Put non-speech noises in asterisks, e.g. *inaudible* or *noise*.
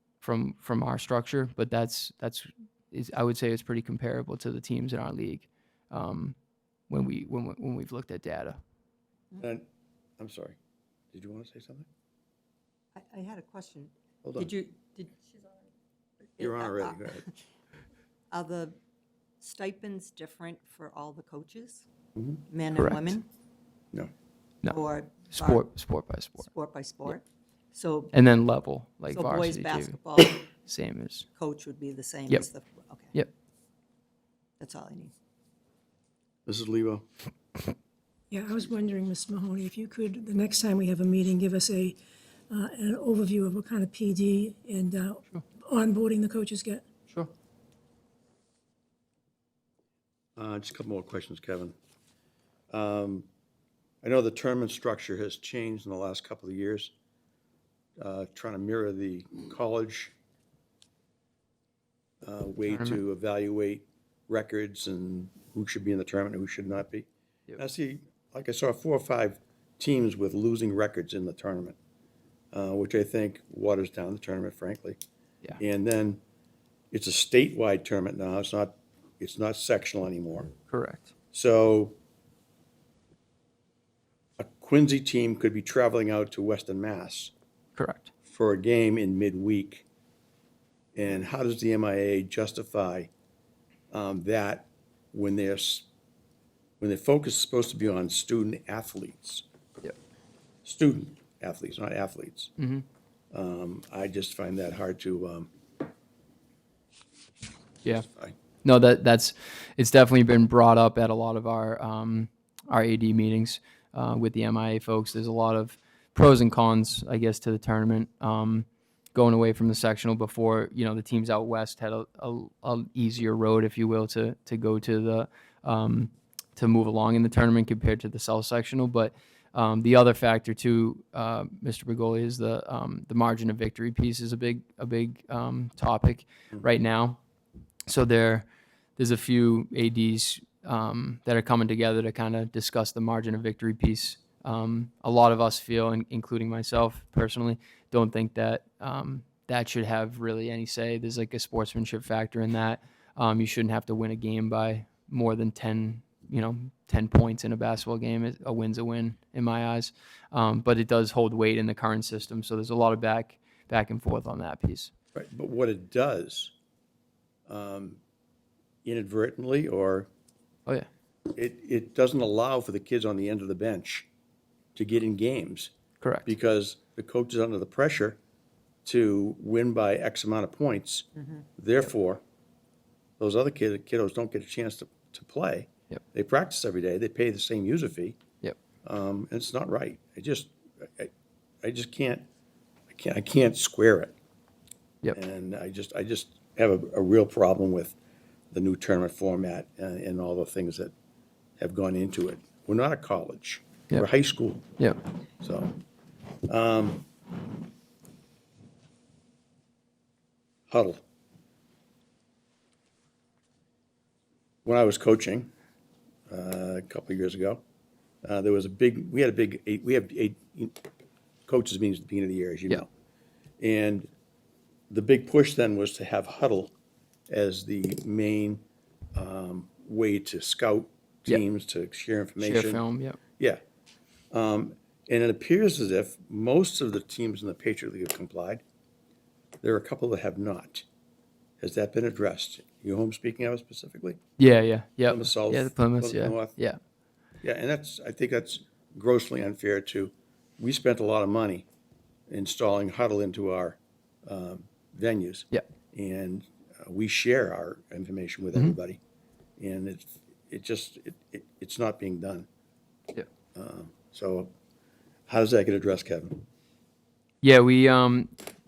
from from our structure, but that's that's is, I would say it's pretty comparable to the teams in our league um, when we when we- when we've looked at data. And, I'm sorry, did you want to say something? I, I had a question. Hold on. Did you, did? You're on Uh, already, uh, go ahead. *laughs* Are the stipends different for all the coaches? Mm-hmm. Men and women? No, No. Or var- Sport sport by sport, sport by sport? So, and then level like so boys varsity too, basketball same as coach would be the same Yep. as the, okay, yep. that's all I need. Mrs. Lebo, Yeah, I was wondering, Ms. Mahoney, if you could, the next time we have a meeting, give us a, uh, an overview of what kind of PD and uh, onboarding the coaches get. Sure. uh, just a couple more questions, Kevin. Um, I know the tournament structure has changed in the last couple of years, uh, trying to mirror the college uh, way to evaluate records and who should be in the tournament and who should not be. I see, like I saw four or five teams with losing records in the tournament, uh, which I think waters down the tournament, frankly. Yeah. And then it's a statewide tournament now. It's not, it's not sectional anymore. Correct. So a Quincy team could be traveling out to Western Mass Correct. for a game in midweek. And how does the MIA justify um, that when their, s- when their focus is supposed to be on student athletes? Yep. Student athletes, not athletes. Um, I just find that hard to, um, Yeah. I- No, that that's it's definitely been brought up at a lot of our um, our AD meetings uh, with the MIA folks. There's a lot of pros and cons, I guess, to the tournament. Um, going away from the sectional before, you know, the teams out west had a, a, a easier road, if you will, to to go to the um, to move along in the tournament compared to the south sectional. But um, the other factor too, uh, Mr. Bergoli, is the um, the margin of victory piece is a big a big um, topic right now so there there's a few ads um, that are coming together to kind of discuss the margin of victory piece um, a lot of us feel in, including myself personally don't think that um, that should have really any say there's like a sportsmanship factor in that um, you shouldn't have to win a game by more than 10 you know 10 points in a basketball game It- a win's a win in my eyes um, but it does hold weight in the current system so there's a lot of back back and forth on that piece Right, but what it does, um, inadvertently, or oh yeah it, it doesn't allow for the kids on the end of the bench to get in games correct because the coach is under the pressure to win by X amount of points. Therefore, those other kid, kiddos don't get a chance to, to play. Yep. They practice every day, they pay the same user fee, yep um, and it's not right. I just, I, I- I just can't, I can't, I can't square it. Yep. And I just, I just have a, a real problem with the new tournament format and, and all the things that have gone into it. We're not a college, we're Yep. high school, yep so. um, Huddle. When I was coaching, uh, a couple of years ago, uh, there was a big, we had a big, eight- we have eight coaches meetings at the beginning of the year, as you Yeah. know. And the big push then was to have huddle as the main um, way to scout Yeah. teams, to share share information. film yep Yeah. Um, and it appears as if most of the teams in the Patriot League have complied. There are a couple that have not. Has that been addressed? You home speaking of it specifically? Yeah, yeah, yeah. Plymouth South, yeah, the Plymouth, Plymouth yeah, North. yeah, Yeah, and that's, I think that's grossly unfair too. We spent a lot of money installing huddle into our, um, venues. yeah, And uh, we share our information with everybody. And it's, it just, it, it, it's not being done. yeah. So how does that get addressed, Kevin? Yeah, we um